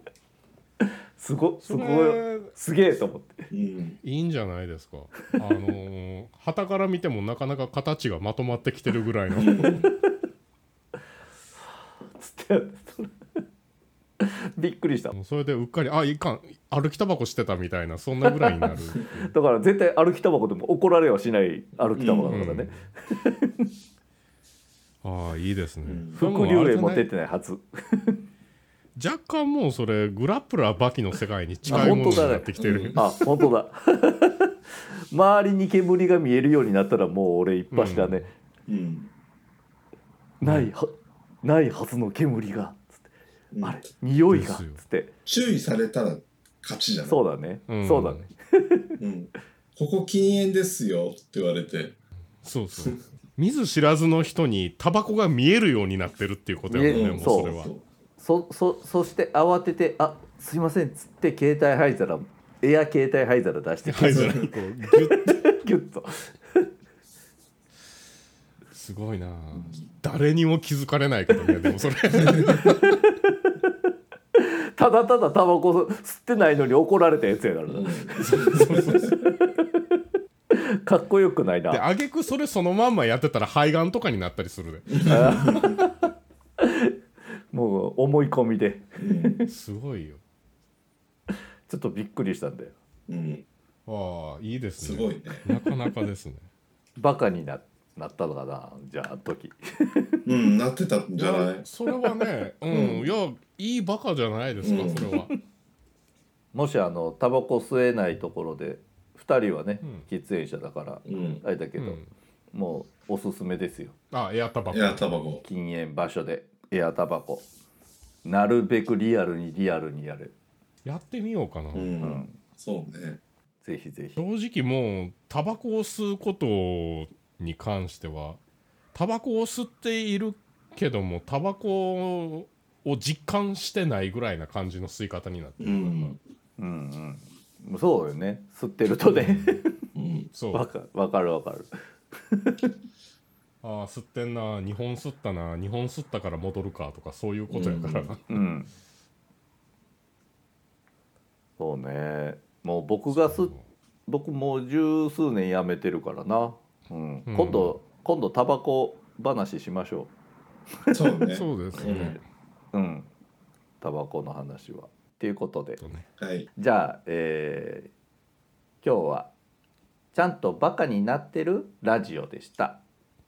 すごすそごいれすげえと思ってうんいいんじゃないですかあのー、旗から見てもなかなか形がまとまってきてるぐらいの つってそれびっくりしたそれでうっかりあいかん歩きタバコしてたみたいなそんなぐらい になるっていうだから絶対歩きタバコでも怒られはしない歩きタバコだからね、ああいいですね、ん副流煙ももうあれ出じてないはずゃない若干もうそれグラップラーバキの世界に近いものになってきてる、あ本当だ周りに煙が見えるようになったらもう俺一発だね、うんないはないはずの煙がつってうんあれ匂いがですよつって注意されたら勝ちじゃんそうだね、うんそうだねうん、ここ禁煙ですよって言われてそうそう見ず知らずの人にタバコが見えるようになってるっていうことやもん見えねるもうそうそれはそそそして慌てて「あすいません」つって携帯灰皿エア携帯灰皿出して灰皿にこうギュッギュッとすごいな誰にも気づかれないことねでもそれただただタバコ吸ってないのに怒られたやつやからな、 かっこよくないでな挙句それそのまんまやってたら肺がんとかになったりするもう思い込みでですごいよちょっとびっくりしたんだようん、ああいいですすねごいねなかなかですねバカにななったのかなじゃああの時うんなってたんじゃないそれはねうん、いやいいバカじゃないですか、うんそれはもしあのタバコ吸えないところで2人はね、うん喫煙者だからうんあれだけうど、んもうおすすめですよあエアタバコいやタバコ禁煙場所でエアタバコなるべくリアルにリアルにやるやってみようかな、うん、んそうねぜひぜひ正直もうタバコを吸うことに関してはタバコを吸っているけどもタバコを実感してないぐらいな感じの吸い方になってる、うんうんうんそうよね吸ってるとねうんそうわかわかるわかるああ吸ってんな日本吸ったな日本吸ったから戻るかとかそういうことやから、うんうんそうねもう僕が吸っ僕もう十数年やめてるからな、うんうん今度今度タバコ話しましょそうねそうですね、ううんタバコの話は。ということでとねはいじゃあ、えー今日は「ちゃんとバカになってるラジオ」でした。